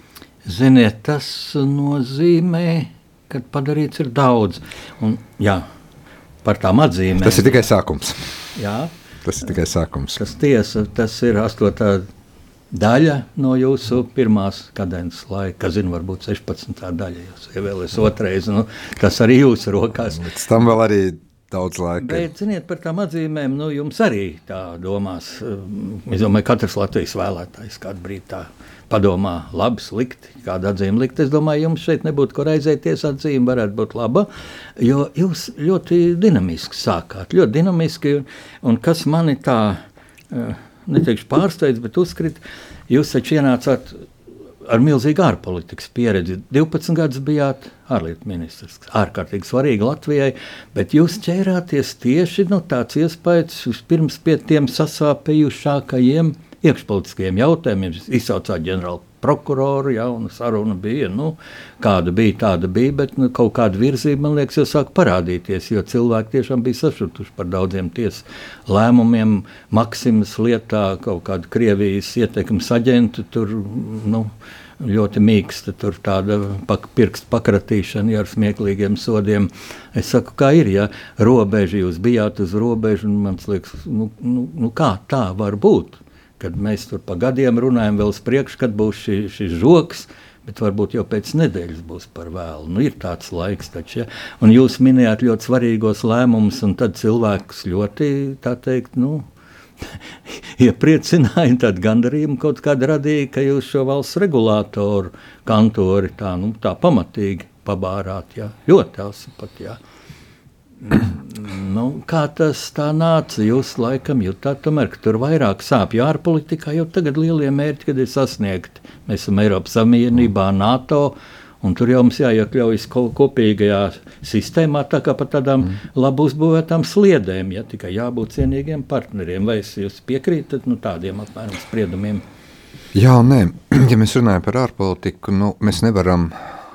Ziniet, tas nozīmē, ka padarīts ir daudz. Un, jā, par tām atzīmēm. Tas ir tikai sākums. Jā, tas ir tikai sākums. Tas tiesa, tas ir 8 daļa no jūsu pirmās kadences laika, kas zina, varbūt 16. daļa. Jūs ievēlēsiet otrais, nu, tas arī jūsu rokās. Pēc tam vēl arī daudz laika. Bet, ziniet, par tām atzīmēm, nu, jums arī tā domās. Es domāju, katrs Latvijas vēlētājs kādu brīdi tā padomā, labi, slikti, kāda atzīme likt. Es domāju, jums šeit nebūtu ko raizēties, atzīme varētu būt laba, jo jūs ļoti dinamiski sākāt, ļoti dinamiski, un, un kas mani tā uh, neteikšu pārsteidz, bet uzskrit, jūs taču ienācāt ar milzīgu ārpolitikas pieredzi. 12 gadus bijāt ārlietu ministrs. Ārkārtīgi svarīgi Latvijai, bet jūs ķērāties tieši no nu, tāds iespējas pirms pie tiem sasāpējušākajiem iekšpolitiskajiem jautājumiem. Izsaucāt ģenerāli prokuroru, ja, un saruna bija, nu, kāda bija, tāda bija, bet nu, kaut kāda virzība, man liekas, jau sāk parādīties, jo cilvēki tiešām bija sašutuši par daudziem tiesas lēmumiem, Maksimas lietā, kaut kāda Krievijas ietekmes aģentu tur, nu, ļoti mīksta, tur tāda pak, pirkstu pakratīšana ja, ar smieklīgiem sodiem. Es saku, kā ir, ja robeža jūs bijāt uz robežu, un man liekas, nu, nu, nu kā tā var būt? Kad mēs tur pa gadiem runājam, vēl uz priekšu, kad būs šī, šis žoks. Bet varbūt jau pēc nedēļas būs par vēlu. Nu, ir tāds laiks, taču. Ja? Un jūs minējāt ļoti svarīgos lēmumus, un tad cilvēks ļoti, tā teikt, nu, iepriecināja, tad gandarījumu kaut kāda radīja, ka jūs šo valsts regulātoru kantori tā, nu, tā pamatīgi pabārāt. Ja? Ļoti asi pat. Ja? Nu, kā tas tā nāca? Jūs laikam jutāt, tomēr, ka tur vairāk sāpju ārpolitikā, jo tagad lielie mērķi, kad ir sasniegti. Mēs esam Eiropas Savienībā, NATO. Un tur jau mums jāiekļaujas kopīgajā sistēmā, tā kā par tādām mm. labi uzbūvētām sliedēm, ja tikai jābūt cienīgiem partneriem. Vai jūs piekrītat nu, tādiem apmēram spriedumiem? Jā, nē, ja mēs runājam par ārpolitiku, nu, mēs nevaram